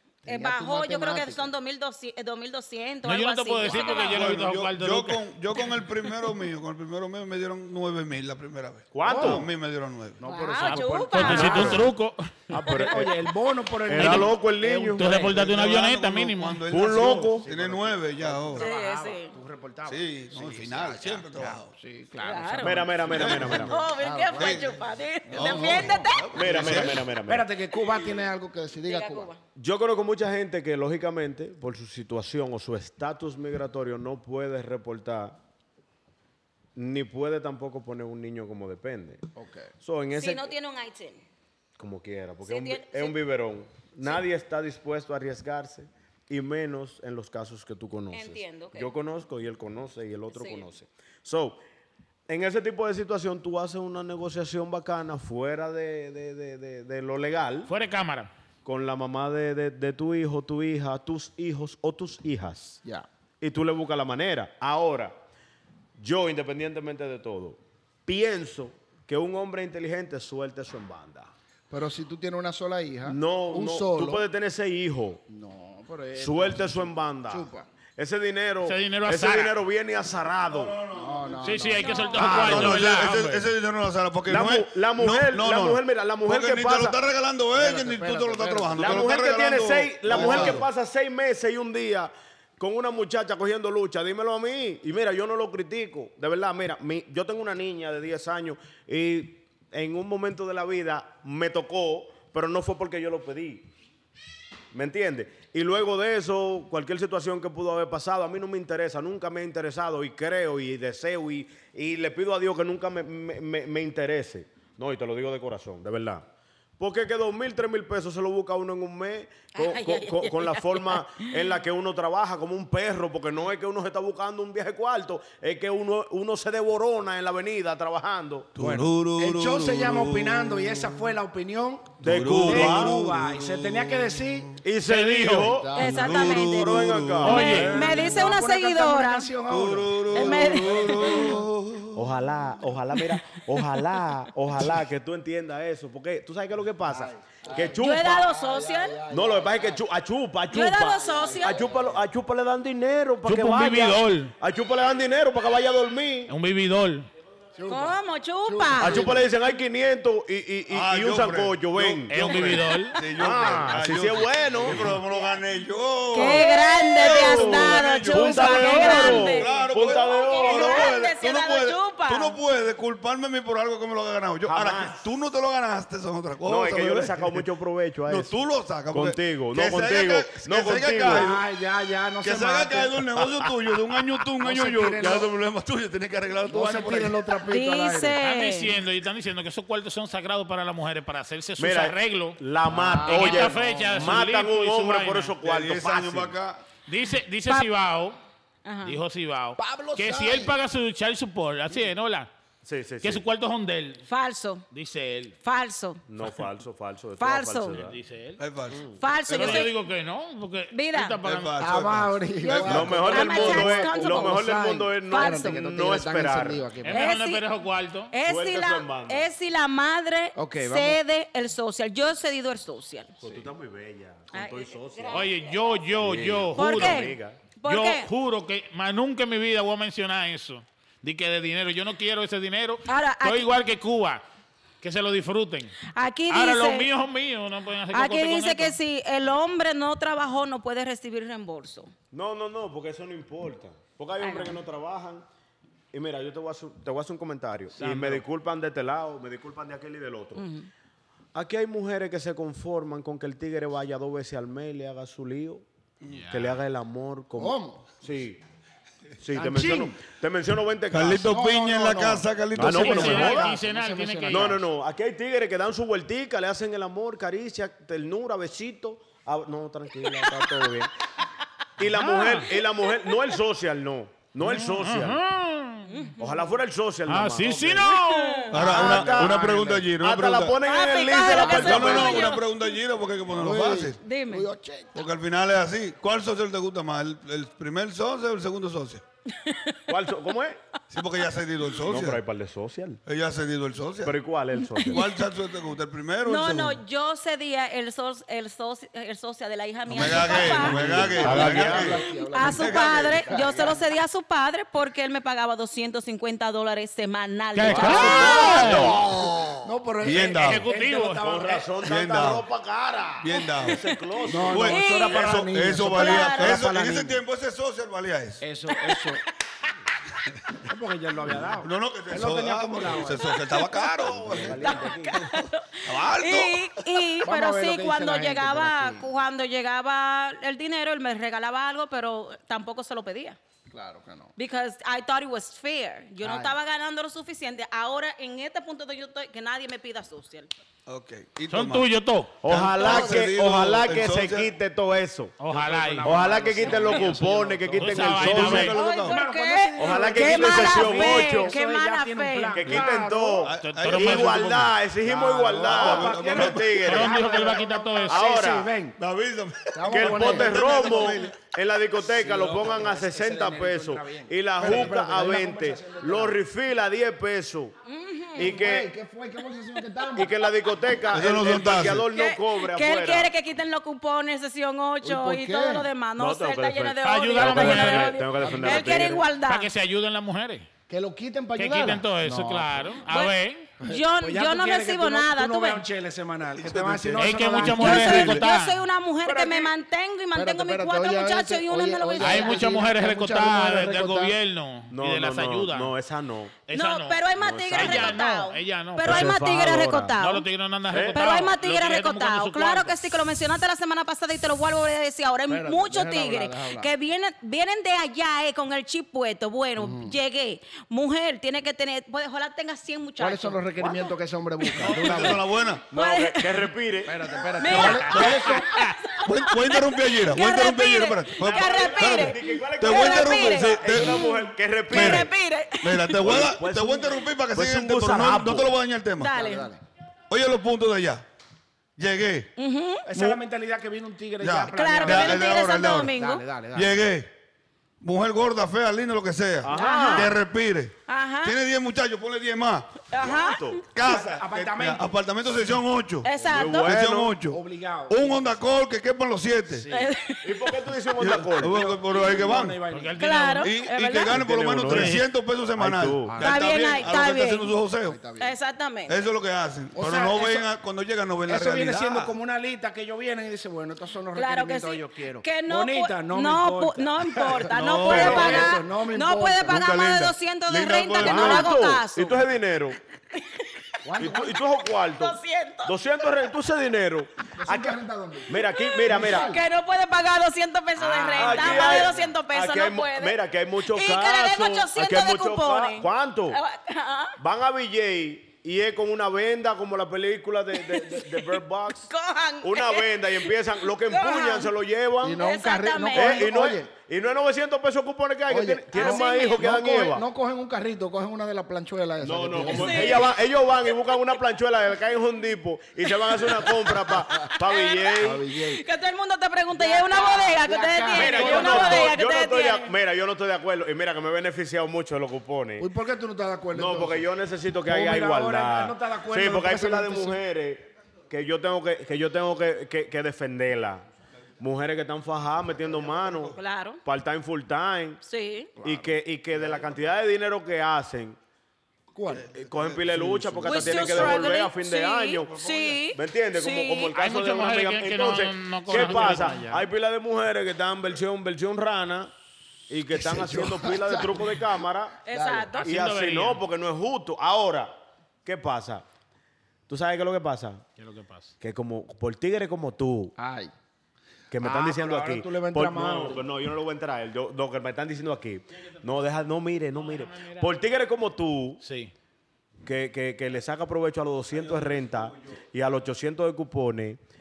Eh, Tenía tu bajó, yo creo que matemática. son 2200, eh, 2200. No, yo algo no te así. puedo decir porque yo no he visto a yo, Osvaldo yo nunca. con, yo con el primero mío, con el primero mío me dieron nueve mil la primera vez. ¿Cuánto? A mí me dieron nueve. No, Wow, pero eso no chupa. puede- Tú hiciste un Claro. truco. Ah, pero, oye, el bono por el eh, Era niño. loco el Es un niño. Tú tres. reportaste una Cuando- avioneta cuando- mínimo. cuando él Un nació, loco. Tiene nueve ya ahora. Trabajaba, sí. Tú reportabas. Sí, no, al final, siempre trabajo. Sí, claro. Claro. o sea, Mira, mira, mira, mira, mira. Ah, Oh, ¿y ¿qué fue, Sí. chupa? Di- No, no, Defiéndete. no, no. Mira, mira, mira, mira, mira. Espérate que Cuba tiene algo que decir. Diga Diga Cuba. Cuba. Yo conozco mucha gente que lógicamente por su situación o su estatus migratorio no puede reportar ni puede tampoco poner un niño como depende. Ok. So, en ese Si no tiene un E item. como quiera, porque Si es, un, bi- tiene- es si- un biberón. Nadie está dispuesto a arriesgarse y menos en los casos que tú conoces. Entiendo, ok. Yo conozco y él conoce y el otro Sí. conoce. So, en ese tipo de situación tú haces una negociación bacana fuera de, de- de- de- de lo legal Fuera de cámara. con la mamá de, de- de tu hijo, tu hija, tus hijos o tus hijas. Ya. Y tú le buscas la manera. Ahora, yo, independientemente de todo, pienso que un hombre inteligente suelte eso en banda. Pero si tú tienes una sola hija, No, Ah, un no, solo. tú puedes tener ese hijo. No, pero es- Suelte eso en banda. Chupa. Ese dinero, Ese dinero azara. dinero viene azarado. sí, sí, hay que soltar Ah, los No, cuartos, no, ¿verdad, ese, hombre? ese dinero no lo sale porque La no mu- es- la no, mujer- no, la no. mujer, mira, la mujer Porque que ni te pasa- lo está regalando ella, ni tú te lo estás espérate. trabajando. La te lo mujer está que tiene regalando seis, la un mujer que abogado. pasa seis meses y un día con una muchacha cogiendo lucha, dímelo a mí. Y mira, yo no lo critico. De verdad, mira, mi- yo tengo una niña de 10 años y en un momento de la vida me tocó, pero no fue porque yo lo pedí. ¿Me entiendes? Y luego de eso, cualquier situación que pudo haber pasado, a mí no me interesa, nunca me ha interesado y creo y deseo y, y le pido a Dios que nunca me, me- me- me interese. No, y te lo digo de corazón, de verdad. Porque que dos mil, tres mil pesos se lo busca uno en un mes, con, Ay, con- ay, con- ay, con la ay, forma en la que uno trabaja, como un perro, porque no es que uno se está buscando un viaje cuarto, es que uno, uno se devorona en la avenida trabajando. El Tururururu. show se llama Opinando y esa fue la opinión De de Cuba. Cuba. Y se tenía que decir. Y se dijo, Exactamente. pero ven acá. Oye. Me dice Vamos una a poner a cantar una seguidora. canción ahora. Tururururu. Ojalá, ojalá, mira, ojalá, ojalá que tú entiendas eso. Porque tú sabes qué es lo que pasa. que Chupa. Yo he dado social. no, lo que pasa es que Chu- a Chupa, a Chupa. Yo he dado socio. A Chupa, lo- a Chupa le dan dinero para Chupa que un vaya. vividor. A Chupa le dan dinero para que vaya a dormir. Un vividor. ¿Cómo? A Ah, Chupa. Chupa le dicen, hay 500 y, y, y, Ah, y yo eh, un creo. sancocho, Yo- ven. Es un creo. vividor. Sí, yo Ah, creo. sí, yo sí es creo. bueno. Sí, Pero me lo gané yo. Qué grande te has dado, Punta Chupa. de Qué oro. grande. Claro, Punta porque- de oro. tú no Grande, puedes- se tú no la puedes- chupa. Tú no puedes culparme a mí por algo que me lo haya ganado. Yo, ahora, Jamás. que tú no te lo ganaste, son otras cosas. No, es que yo le he bebé. sacado mucho provecho a No, eso. tú lo sacas. porque Contigo, que no se haya contigo, no ca- que se haya contigo. caído- Ay, ya, ya, no que se se haya caído maten. el negocio tuyo de un año tú, un No año se yo. tiren Ya los- ese problema tuyo, tienes que arreglar todo No se tiren los trapitos al aire. Están Dice. diciendo, y están diciendo que esos cuartos son sagrados para las mujeres, para hacerse sus Mira, arreglos. la mata. Ah, En Oye, esta fecha, su matan lipo y un su hombre por vaina. esos cuarto. cuartos. años fácil. para acá. Dice, dice Pap- Cibao, Ajá. dijo Cibao, Pablo que si Sáenz. él paga su child support, así es, ¿no? la? Sí, sí, Que sí. su cuarto es donde él, Falso. dice él. Falso. No, falso, falso. esto Falso. es falsedad. Pues Dice él. Es falso. Falso. Pero Yo yo, soy. digo que no, porque Mira. tú estás Es pagando- falso, Ah, es falso. Mauri. Lo mejor del I'm a tax mundo es, accountable. lo mejor del mundo es no, Falso. no esperar. ¿Eh? Es mejor no Ese- esperar esos cuartos. Es Suelta si, eso en la, banda. es si la madre Ok, vamos. cede el social. Yo he cedido el social. Tú estás muy bella, con Ay, todo y eh, socio. gracias. Oye, yo, yo, yo, ¿Por juro. qué? amiga. ¿Por yo qué? juro que más nunca en mi vida voy a mencionar eso. Di que de dinero. Yo no quiero ese dinero. Ahora, Estoy aquí- igual que Cuba. Que se lo disfruten. Aquí Ahora, dice- los míos son míos. No pueden hacer Aquí cocote con dice esto. que si el hombre no trabajó, no puede recibir reembolso. No, no, no, porque eso no importa. Porque hay hombres que no trabajan. Y mira, yo te voy a hacer, te voy a hacer un comentario. Y me disculpan de este lado, me disculpan de aquel y del otro. Aquí hay mujeres que se conforman con que el tigre vaya dos veces al mes y le haga su lío. Que le haga el amor. Como... ¿Cómo? Sí. Sí, te Tanchín. menciono, te menciono 20 casos. Carlito No, Piña no, en no, la no. casa, Carlito Ah, no, Piña. pero me Quincenal, joda. quincenal, No se tiene que menciona. ir. No, no, no. Aquí hay tigres que dan su vueltica, le hacen el amor, caricia, ternura, besito. Ah, no, tranquila, está todo bien. Y Ah. la mujer, y la mujer, no el social, no. No el social. Ah, Ojalá fuera el social. Mm, ah, mamá. sí, sí, no. Ahora, una- Hasta- una pregunta, Giro. Una Hasta la pregunta. ponen en Ah, el picada, lince la que se No, persona. no, no, Bueno. una pregunta, Giro, porque hay que ponerlo fácil. Dime. Porque al final es así. ¿Cuál socio te gusta más? ¿El, el primer socio o el segundo socio? ¿Cuál so- ¿Cómo es? Sí, porque ella ha cedido el No, socio. pero hay par de social. Ella ha cedido el socio. Pero ¿y cuál es el social? ¿Cuál socio te gusta? ¿El primero o No, el segundo? no, yo cedía el, soci- el, soci- el social de la hija No mía me a su gagues, papá, no me gagues. no Habla me aquí, gagues. a su padre. Yo se lo cedí a su padre porque él me pagaba 250 dólares semanal. ¿Qué? Yo- No, pero Bien él- dado. él- él te lo Ejecutivo. estaba- Con razón, Bien tanta dado. ropa cara. Bien dado. Ese closet. No, no, Bueno, eso era para eso, la niña, eso eso valía. para- eso, para la en ese niña. tiempo ese social valía eso. Eso, eso. No, porque ya él lo había dado. No, no, que Él ese lo tenía social, acumulado. ese social estaba caro. estaba alto. Y, y, Vamos a pero ver lo que sí, dice cuando la gente llegaba, por aquí. cuando llegaba el dinero, él me regalaba algo, pero tampoco se lo pedía. Claro que no. Because I thought it was fair. Yo no Ay. estaba ganando lo suficiente. Ahora, en este punto donde yo estoy, que nadie me pida social. Ok. y Son toma. tuyos todos. Ojalá Tanto que, cedido ojalá el que se social. quite todo eso. Ojalá. y- Ojalá que quiten los cupones, que quiten el Esa vaina, social. ve. Ay, Hermano, cuando qué? ese dinero- Ojalá que Qué quiten mala sesión fe, 8. qué mala fe. Que quiten Claro. todo. Ah, Tú- tú ah, eres más- Igualdad, exigimos Claro. igualdad. Ah, Para bueno, los tigres. Colón dijo que él va a quitar todo eso. Ahora, Sí, sí, ven. Avísame. Vamos Que a el poner- bote romo familia. en la discoteca lo pongan a ese- ese 60 dinero pesos entra bien. y la Espérate, juca espérate, a hay una 20, conversación de los refill a 10 pesos. y Güey, que, ¿Qué fue? ¿Qué conversación que estamos? y que en la discoteca Eso el, no el son taxis. parqueador no Que- cobre que él afuera. quiere que quiten los cupones sesión 8 ¿por y qué? todo lo demás. No, No, sé, tengo él está que lleno de defender- odio. Ayudar a está la lleno de mujer. odio. Tengo que defender a Él los quiere tigres. igualdad. Para que se ayuden las mujeres. Que lo quiten para Que ayudar. quiten todo eso, claro. A Bueno, ver. Pues, Yo, yo no recibo nada. Pues Tú Tú, no ves. veas un chele semanal. Que te van a decir, no, Es eso que no da. muchas Yo mujeres soy, recotadas. yo soy una mujer que me mantengo y mantengo mis espérate, cuatro oye, muchachos y una oye, me lo voy oye, a Hay sí, dar. muchas sí, mujeres hay muchas recotadas mujeres del recotadas. gobierno No, y de no, las no, ayudas. No, esa no. Esa no, pero hay más No, tigres ella no, recotados. ella no. Pero hay Eso más es tigres ahora. No, recotados. los tigres no andan ¿Eh? recotados. Pero hay más Los tigres están buscando recotados. su Claro cuarto. que sí, que lo mencionaste la semana pasada y te lo vuelvo a decir ahora. Hay Espérate, muchos déjala hablar, tigres déjala hablar. que vienen, vienen de allá eh, con el chip puesto. Bueno, Mm. llegué. Mujer, tiene que tener, pues, ojalá tenga 100 muchachos. ¿Cuáles son los requerimientos que ese hombre busca? De una Esa es vez. la buena. No, Puede- que, que respire. Espérate, espérate. Mira. ¿Cuáles- cuáles son? Voy, voy a interrumpir a Yera. Voy a Que interrumpir a Yera. respire, Espérate. Voy a- que respire. espérate. Que Te voy a interrumpir. respire. sí, Es te- una mujer que Que respire. respire. Mira, te voy a, Pues te un- voy a interrumpir para que pues siga un el tema. No, gusarapo. no te lo voy a dañar el tema. Dale. Dale. Oye los puntos de allá. Llegué. Mm. Esa es la mentalidad que viene un tigre Ya. ya. Claro, planeado. que Ya, viene el un de tigre de ahora, el Santo de ahora. Domingo. Dale, dale, dale. Llegué. Mujer gorda, fea, linda, lo que sea. Ajá. Que respire. Ajá. Tiene 10 muchachos, ponle 10 más. Ajá. Punto. Casa. Apartamento. eh, Apartamento sesión 8. Exacto. Muy bueno. Sesión 8. Obligado. Un Honda Call que quepan los 7. ¿Y por qué tú dices un tacón? Pero ahí que van. Porque él tiene- Claro. Y, y es que verdad. ganen por lo Tiene menos uno, ¿eh? 300 pesos semanal. Ay, tú. Ya Está bien ahí, a lo está que bien. haciendo su joseo. Exactamente. Eso es lo que hacen. O pero sea, no eso- ven a- cuando llegan no ven la Eso viene realidad. siendo como una lista que ellos vienen y dicen, bueno, estos son los Claro que requerimientos sí. que yo quiero. Que no Bonita, pu- no, me pu- importa. no importa. No, No puede pero pagar, eso no me no importa. puede pagar Nunca más de linda. 200 de Linda renta puede- que no le hago Y caso. tú ese dinero. Y ¿Cuánto? tú, y tú esos cuartos. 200. 200 re- tú ese dinero. Aquí- renta dónde? mira, aquí, mira, mira. Ah, Que no puede pagar 200 pesos de renta, Aquí más hay- de 200 pesos aquí no hay mu- puede. Mira, que hay muchos y casos. que le den 800 aquí hay de muchos ca- cupones. Eh, Ah, ¿Cuánto? Ajá. Van a BJ y es con una venda como la película de, de, de- de Bird Box. Cojan. Una venda y empiezan, lo que empuñan Cojan. se lo llevan. Y no un carrito. No Exactamente. Ah, cogen, Eh, y, no oye, es, y no es 900 pesos cupones que hay, que Oye, ah, tiene- tienen así más mismo. hijos que no, Dan y Eva. cogen, no cogen un carrito, cogen una de las planchuelas. esas No, que no, tienen. como ella va- ellos van y buscan una planchuela de caen en un tipo y se van a hacer una compra para pa Ah, billete. billete. Que todo el mundo te pregunte, y es una bodega que de ustedes acá. tienen, Mira, y Oye, yo una no, bodega que yo no ustedes estoy de, tienen. mira, yo no estoy de acuerdo. Y mira que me he beneficiado mucho de los cupones. Uy, ¿por qué tú no estás de acuerdo? No, entonces? porque yo necesito que Oh, haya mira, ahora igualdad. él no está de acuerdo, sí, porque hay entonces filas de no te- mujeres que yo tengo que, que yo tengo que, que- que defenderlas. Mujeres que están fajadas metiendo manos. Claro. Part time, full time. Sí. Y, que, y que de la cantidad de dinero que hacen, ¿Cuál? eh, cogen pile de lucha porque We hasta tienen still que devolver a struggling. fin Pues Sí, de año. sí. ¿Me entiendes? sí. Como, como Hay el caso de muchas una mujeres amiga. que- que Entonces, no- no ¿qué cobran pasa? dinero allá. Hay pila de mujeres que están versión, versión rana y que están haciendo pila de truco de cámara. Exacto. Y Haciendo así avería. no, porque no es justo. Ahora, ¿qué pasa? ¿Tú sabes qué es lo que pasa? ¿Qué es lo que pasa? Que como por tigres como tú, Ay. que me Ah, están diciendo pero ahora aquí. tú le vas a por- entrar más no, ahora. pero no, yo no lo voy a entrar. a él, Yo, lo que me están diciendo aquí. No, deja, no mire, no mire. Por tigres como tú, Sí. que, que, que le saca provecho a los 200 de renta y a los 800 de cupones